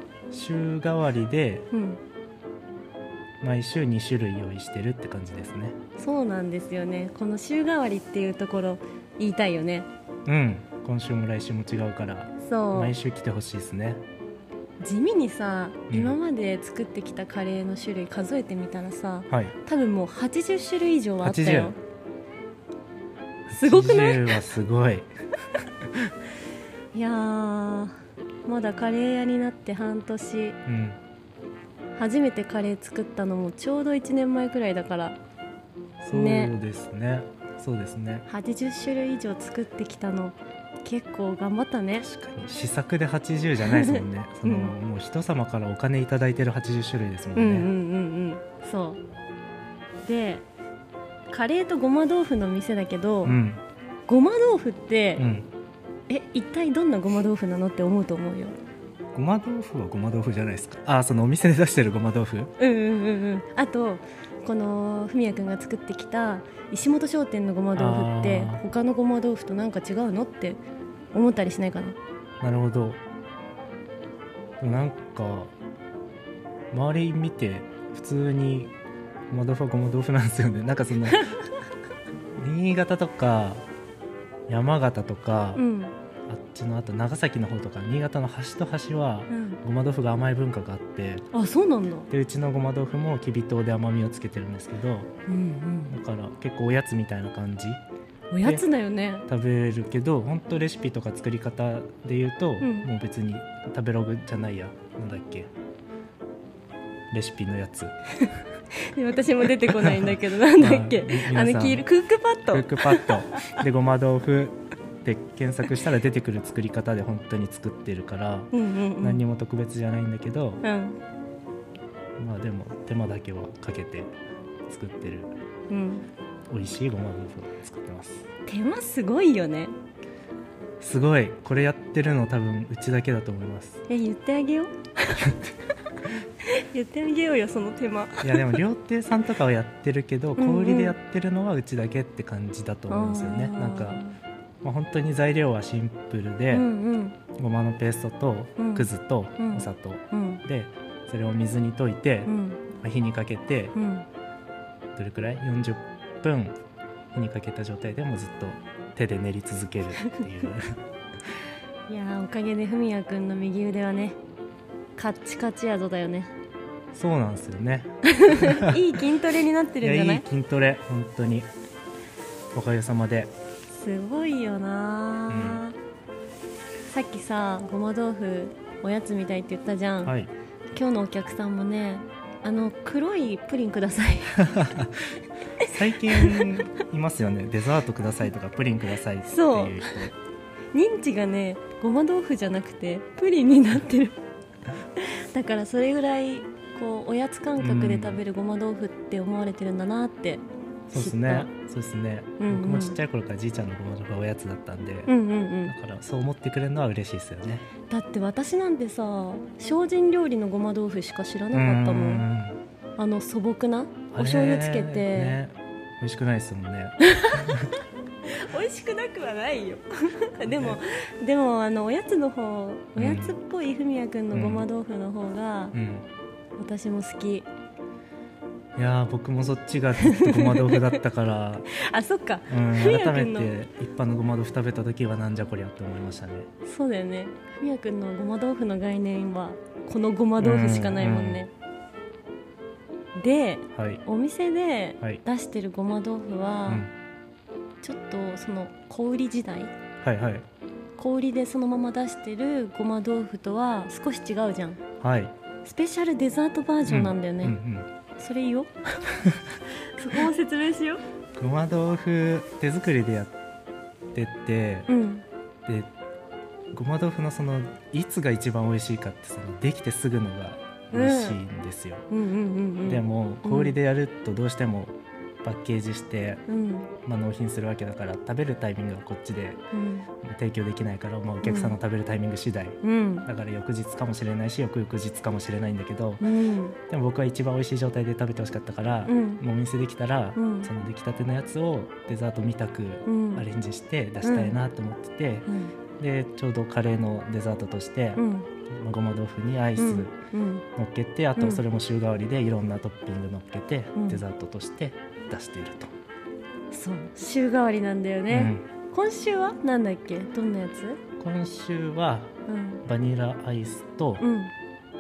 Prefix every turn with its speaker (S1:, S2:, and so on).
S1: 週替わりで
S2: うん
S1: 毎週2種類用意してるって感じですね
S2: そうなんですよねこの週替わりっていうところ言いたいよね
S1: うん今週も来週も違うから
S2: そう
S1: 毎週来てほしいですね
S2: 地味にさ、
S1: うん
S2: 今まで作ってきたカレーの種類数えてみたらさ
S1: はい
S2: 多分もう80種類以上はあったよす
S1: 80
S2: ごくない
S1: はすごい
S2: いやーまだカレー屋になって半年
S1: うん
S2: 初めてカレー作ったのもちょうど1年前くらいだから
S1: そう
S2: ね
S1: ですねそうですね
S2: 80種類以上作ってきたの結構頑張ったね
S1: 確かに試作で80じゃないですもん ねその、
S2: うん
S1: もう人様からお金いただいてる80種類ですもん
S2: う
S1: ね、
S2: んうんうんうんそうでカレーとごま豆腐の店だけど、
S1: うん
S2: ごま豆腐って、
S1: うん
S2: え一体どんなごま豆腐なのって思うと思うよ
S1: ごま豆腐はごま豆腐じゃないですかあそのお店で出してるごま豆腐
S2: うんうんうんうんあとこのふみやくんが作ってきた石本商店のごま豆腐って
S1: あー
S2: 他のごま豆腐となんか違うのって思ったりしないかな
S1: なるほどでもなんか周り見て普通にごま豆腐はごま豆腐なんですよねなんかそ の新潟とか山形とか、
S2: うん
S1: あっちのあと長崎の方とか新潟の端と端は
S2: うん
S1: ごま豆腐が甘い文化があって
S2: あそうなんだ
S1: でうちのごま豆腐もきび糖で甘みをつけてるんですけど
S2: うんうん
S1: だから結構おやつみたいな感じ
S2: おやつだよね
S1: 食べるけど本当レシピとか作り方で言うと、
S2: ん
S1: もう別に食べログじゃないやなんだっけレシピのやつ
S2: で私も出てこないんだけどなんだっ
S1: あ
S2: け
S1: 皆
S2: あ
S1: さん
S2: の黄色クックパッ
S1: クッ
S2: ド
S1: クパッドでごま豆腐で検索したら出てくる作り方で本当に作ってるから、
S2: うんうんうん
S1: 何にも特別じゃないんだけど、
S2: うん
S1: まあでも手間だけはかけて作ってる
S2: うん
S1: 美味しいごま豆腐を作ってます
S2: 手間すごいよね
S1: すごいこれやってるの多分うちだけだと思います
S2: え言ってあげよう 言ってあげようよその手間
S1: いやでも料亭さんとかはやってるけど
S2: うんうん
S1: 氷でやってるのはうちだけって感じだと思うんですよね
S2: あー
S1: なんか、まあ、本当に材料はシンプルで、
S2: うんうん
S1: ごまのペーストと
S2: うん
S1: くずと
S2: うん
S1: お砂糖、
S2: うん
S1: でそれを水に溶いて
S2: う、ん
S1: まあ火にかけて
S2: うん
S1: どれくらい40分火にかけた状態でもずっと手で練り続けるって いう
S2: いやーおかげでふみやくんの右腕はねカッチカチやぞだよね
S1: そうなんですよね
S2: いい筋トレになって
S1: い
S2: るん
S1: や
S2: じゃない
S1: いい筋トレ本当におかげさまです
S2: ごいよなー、さっきさごま豆腐おやつみたいって言ったじゃん、
S1: はい
S2: 今日のお客さんもねあの黒いプリンください
S1: 最近いますよねデザートくださいとかプリンくださいっていう人
S2: そう認知がねごま豆腐じゃなくてプリンになってる だからそれぐらいこうおやつ感覚で食べるごま豆腐って思われてるんだなって知った、
S1: そうですねそうですね、
S2: うんうん
S1: 僕もちっちゃい頃からじいちゃんのごま豆腐がおやつだったんで、
S2: うんうんうん
S1: だからそう思ってくれるのは嬉しいですよね
S2: だって私なんてさ精進料理のごま豆腐しか知らなかったもん
S1: ん
S2: あの素朴なお
S1: あれ
S2: 醤油つけて、
S1: ね美味しくないですもんね
S2: 美味しくなくはないよでも
S1: ね
S2: でもあのおやつの方おやつっぽいふみやくんの
S1: うん
S2: ごま豆腐の方が
S1: うん
S2: 私も好き、
S1: いやー僕もそっちがずっとごま豆腐だっ たから、
S2: あそっか
S1: うん、
S2: ふや
S1: 改
S2: くんの
S1: めて一般のごま豆腐食べた時はなんじゃこりゃって思いましたね
S2: そうだよねふみやくんのごま豆腐の概念はこのごま豆腐しかないもんね、で
S1: はい
S2: お店で
S1: はい
S2: 出してるごま豆腐
S1: う
S2: は、
S1: ん、
S2: ちょっとその小売り時代
S1: はいはい
S2: 小売りでそのまま出してるごま豆腐とは少し違うじゃん
S1: はい、
S2: スペシャルデザートバージョンなんだよね、
S1: うんうん
S2: それいい よそこも説明しよう
S1: ごま豆腐手作りでやってて、
S2: うん
S1: でごま豆腐のそのいつが一番美味しいかってそのできてすぐのが美味しいんですよ、
S2: うんうんうんうん
S1: でも
S2: うん
S1: 氷でやるとどうしてもパッケージして、
S2: うん
S1: まあ、納品するわけだから食べるタイミングがこっちで
S2: うん
S1: 提供できないから、まあ、お客さんの食べるタイミング次第、
S2: うん
S1: だから翌日かもしれないし翌々日かもしれないんだけど
S2: うん
S1: でも僕は一番美味しい状態で食べてほしかったから、
S2: うん
S1: もうお店できたら、
S2: うん
S1: その出来たてのやつをデザートみたく
S2: うん
S1: アレンジして出したいなと思ってて。
S2: うん
S1: でちょうどカレーのデザートとして、
S2: うん
S1: まあごま豆腐にアイス
S2: うん
S1: 乗
S2: うん
S1: っけて、あ
S2: う
S1: と
S2: ん
S1: それも週替わりでいろんなトッピング乗っけて、
S2: うん
S1: デザートとして出していると、
S2: そう週替わりなんだよね、今週はなんだっけどんなやつ
S1: 今週は
S2: うん
S1: バニラアイスと,、
S2: う
S1: うん
S2: ん